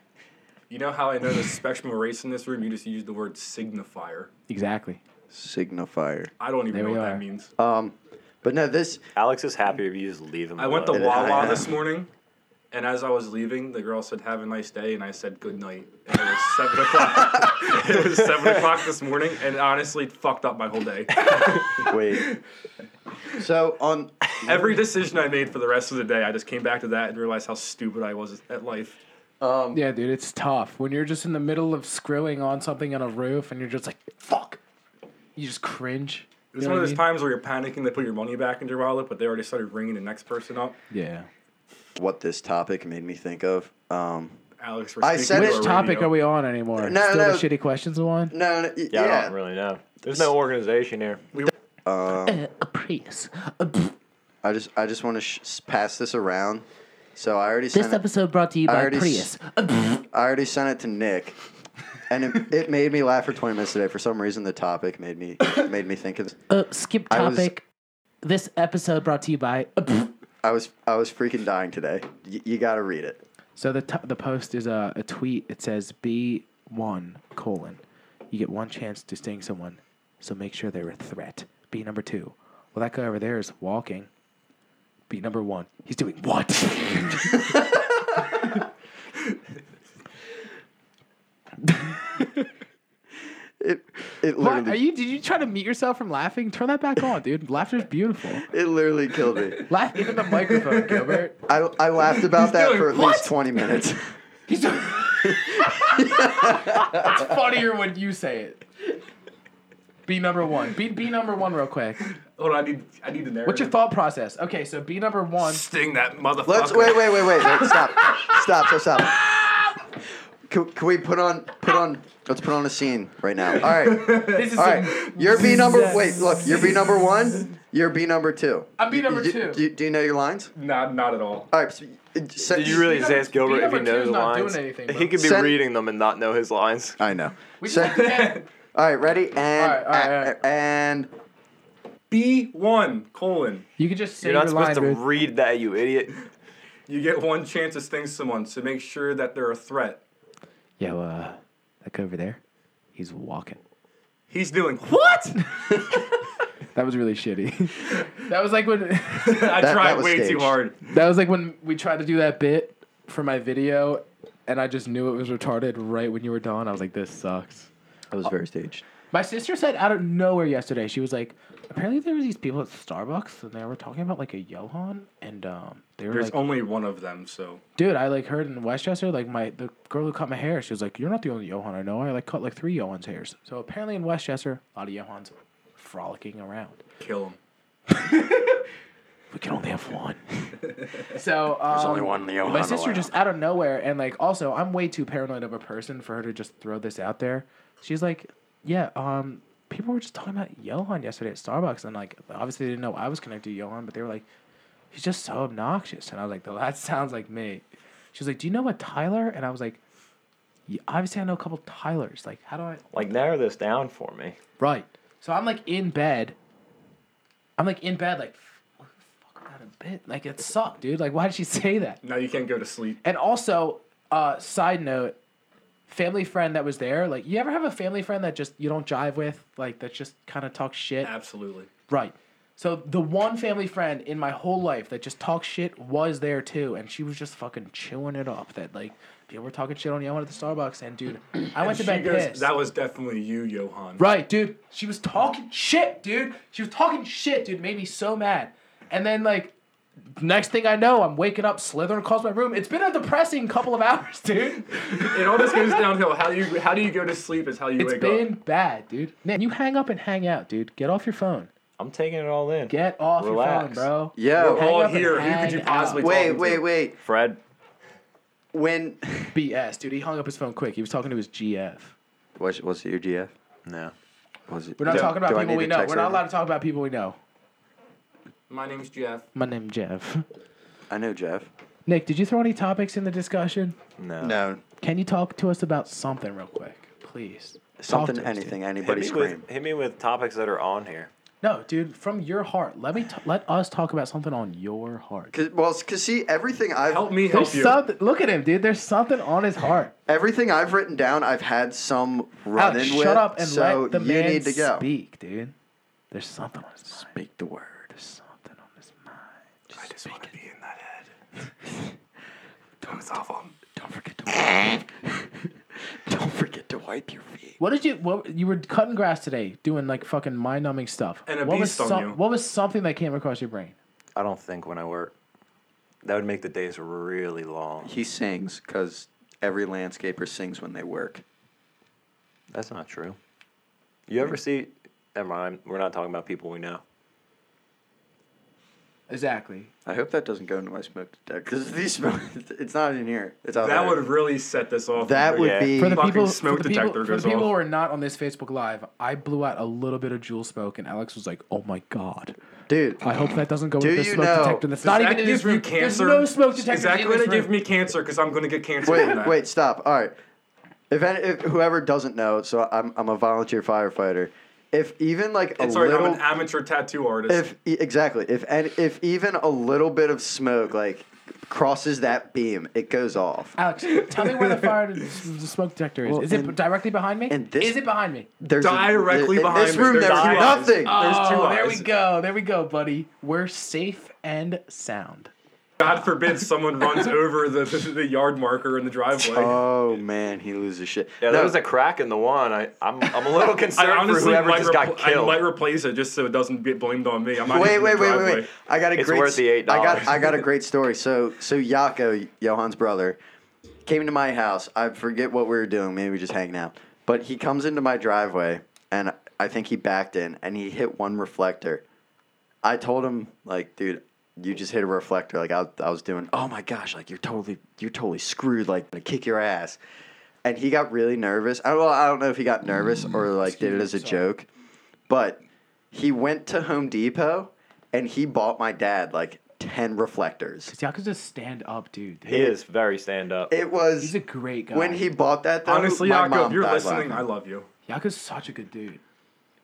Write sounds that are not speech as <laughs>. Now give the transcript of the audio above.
You know how I know the spectrum of race in this room? You just used the word signifier. Exactly. Signifier. I don't even There know we what that are. means. Um, but no, this Alex is happy if you just leave him. I went to alone. is- I Wawa am. this morning, and as I was leaving, the girl said, "Have a nice day," and I said, "Good night." And it was seven o'clock. <laughs> it was seven o'clock this morning, and it honestly, fucked up my whole day. wait. so on, Every decision I made for the rest of the day, I just came back to that and realized how stupid I was at life. Yeah, dude, it's tough when you're just in the middle of screwing on something on a roof and you're just like, fuck. You just cringe. It was one of those times where you're panicking, they put your money back into your wallet, but they already started ringing the next person up. Yeah. what this topic made me think of. Um, Alex, we're I speaking said to it- a Which topic radio. are we on anymore? No, Still no. the shitty questions one? no, no y- Yeah, yeah, I don't really know. There's no organization here. A Prius. I just, I just want to sh- s- pass this around. So I already sent, it, brought to you I already s- I already sent it to Nick, and it, it made me laugh for twenty minutes today. For some reason, the topic made me made me think of. Uh, skip I was- This episode brought to you by. I was, I was freaking dying today. Y- you got to read it. So the t- the post is a, a tweet. It says B one colon. You get one chance to sting someone, so make sure they're a threat. B number two. Well, that guy over there is walking. B number one. He's doing what? <laughs> It, it literally, what? Are you? Did you try to mute yourself from laughing? Turn that back on, dude. Laughter's beautiful. it literally killed me. Laugh even the microphone, Gilbert. I, I laughed about that doing for at what? least twenty minutes. He's. it's funnier when you say it. B number one. B B number one, real quick. Hold on, I need, I need the narrative. What's your thought process? Okay, so B number one. Sting that motherfucker. Let's wait, wait, wait, wait, wait. Stop, stop, stop, stop. Can, can we put on put on? Let's put on a scene right now. All right, This is all some- right. You're B number. Wait, look. You're B number one. You're B number two. I'm B number You- two. Do, you- do you know your lines? Not, not at all. All right. So, so- Did you really Speed just number- ask Gilbert speed if he number two knows is the not doing lines? anything, he bro. could be Send- reading them and not know his lines. Uh, I know. we just So- have to get- all right, ready and All right, all right, all right. and B one colon. <laughs> You could just say You're not your supposed line, to dude. read that, you idiot. You get one chance to sting someone, so make sure that they're a threat. Yo, uh, that guy over there, he's walking. He's doing <laughs> what? <laughs> That was really shitty. <laughs> that was like when <laughs> I tried was way too staged. hard. that was like when we tried to do that bit for my video, and I just knew it was retarded right when you were done. I was like, this sucks. It was very staged. My sister said out of nowhere yesterday, she was like, apparently there were these people at Starbucks and they were talking about like a Johan and um they were There's like only one of them, so dude, I like heard in Westchester, like my the girl who cut my hair, she was like, You're not the only Johan I know. I like cut like three Johan's hairs. So apparently in Westchester, a lot of Johans frolicking around. kill him. We can only have one. <laughs> so um, There's only one Johan My sister allowed. just out of nowhere, and like also, I'm way too paranoid of a person for her to just throw this out there. She's like, yeah, um, people were just talking about Johan yesterday at Starbucks, and like obviously they didn't know I was connected to Johan, but they were like, he's just so obnoxious, and I was like, that <laughs> sounds like me. She was like, do you know a Tyler? And I was like, yeah, obviously I know a couple Tylers. Like, how do I? Like narrow this down for me. Right. So I'm like in bed. I'm like in bed, like what the fuck out of bed. Like it sucked, dude. Like why did she <laughs> say that? Now you can't go to sleep. And also, uh, side note, family friend that was there. Like you ever have a family friend that just you don't jive with, like that just kind of talks shit. Absolutely. Right. So the one family friend in my whole life that just talks shit was there too, and she was just fucking chewing it up. That like people were talking shit on Yohan at the Starbucks, and dude, I went to She bed goes, pissed. that was definitely you, Johan. Right, dude. She was talking shit, dude. She was talking shit, dude. Made me so mad. And then like, next thing I know, I'm waking up, slithering across my room. It's been a depressing couple of <laughs> hours, dude. It all just goes downhill. How do you how do you go to sleep is how you It's wake been up. bad, dude. Man, you hang up and hang out, dude. Get off your phone. I'm taking it all in. Get off your phone, Relax. bro. Yeah. We're Hang all up and here. Who could you hang possibly out. talk Wait, to? wait, wait. Fred, When BS, dude. He hung up his phone quick. He was talking to his GF. was was it your GF? no. Was it? We're not do- talking about do I people need we to know. text We're not her? allowed to talk about people we know. My name's Jeff. My name Jeff. <laughs> I know Jeff. Nick, did you throw any topics in the discussion? No. No, Can you talk to us about something real quick, please? Talk something, to us, dude. anything, Hit anybody me, scream. with, hit me with topics that are on here. No, dude, from your heart. Let me t- let us talk about something on your heart. Cause, well, cause see, everything I've Help me help There's you. something. Look at him, dude. There's something on <laughs> his heart. everything I've written down, I've had some run Alex, in shut with. up and so let the you man need to go. speak, dude. There's something on his mind. Speak the word. There's something on his mind. I just want to be in that head. Don't stop him. Don't forget to. <laughs> Don't forget to wipe your feet. What did you? What you were cutting grass today, doing like fucking mind-numbing stuff. And a what bee was stung you. What was something that came across your brain? I don't think when I work. That would make the days really long. He sings because every landscaper sings when they work. That's not true. You ever see? Never mind. We're not talking about people we know. Exactly. I hope that doesn't go into my smoke detector because these smoke, <laughs> it's not in here. It's out That there. would really set this off. that would Yeah. be For the Fucking people, smoke for the people, detector for goes the people off. who are not on this Facebook Live, I blew out a little bit of jewel smoke, and Alex was like, "Oh my god." dude. I hope that doesn't go Do into the you smoke know- detector. That's Does not that even in give this you room. Cancer? There's no smoke detector. Is that in going this to give room. me cancer? Because I'm going to get cancer. from Wait, <laughs> that. wait, stop. All right. If, any, if whoever doesn't know, so I'm I'm a volunteer firefighter. If even like a It's alright. little, I'm an amateur tattoo artist. if e- exactly if and if even a little bit of smoke like crosses that beam, it goes off. Alex, tell me where the <laughs> fire the smoke detector is. Well, is it and- directly behind me? and this- is it behind me? There's a- Directly in behind this me, room. there's There's eyes. nothing. There's two oh, there we eyes. go. There we go, buddy. We're safe and sound. God forbid someone runs over the, the yard marker in the driveway. Oh man, he loses shit. Yeah, No, there was a crack in the one. I, I'm, I'm a <laughs> little I concerned for honestly whoever might, just repl- got I killed. might replace it just so it doesn't get blamed on me. I'm not Wait, even wait, in the wait, wait, driveway. wait! I got a It's great. worth s- the $8. I got, I got a great story. So, so Yako, Johan's brother, came to my house. I forget what we were doing. Maybe we were just hanging out. But he comes into my driveway, and I think he backed in, and he hit one reflector. I told him, like, dude, you just hit a reflector. Like, I, I was doing. Oh my gosh! Like, you're totally, you're totally screwed. Like, gonna kick your ass. And he got really nervous. I, well, I don't know if he got nervous or like did it as a joke, but he went to Home Depot and he bought my dad like 10 reflectors. Yakuza's a stand up dude. He is very stand up. It was He's a great guy. when he bought that though. Honestly, my Yaakov, mom if you're died listening, I laughing. love you. Yakuza's such a good dude.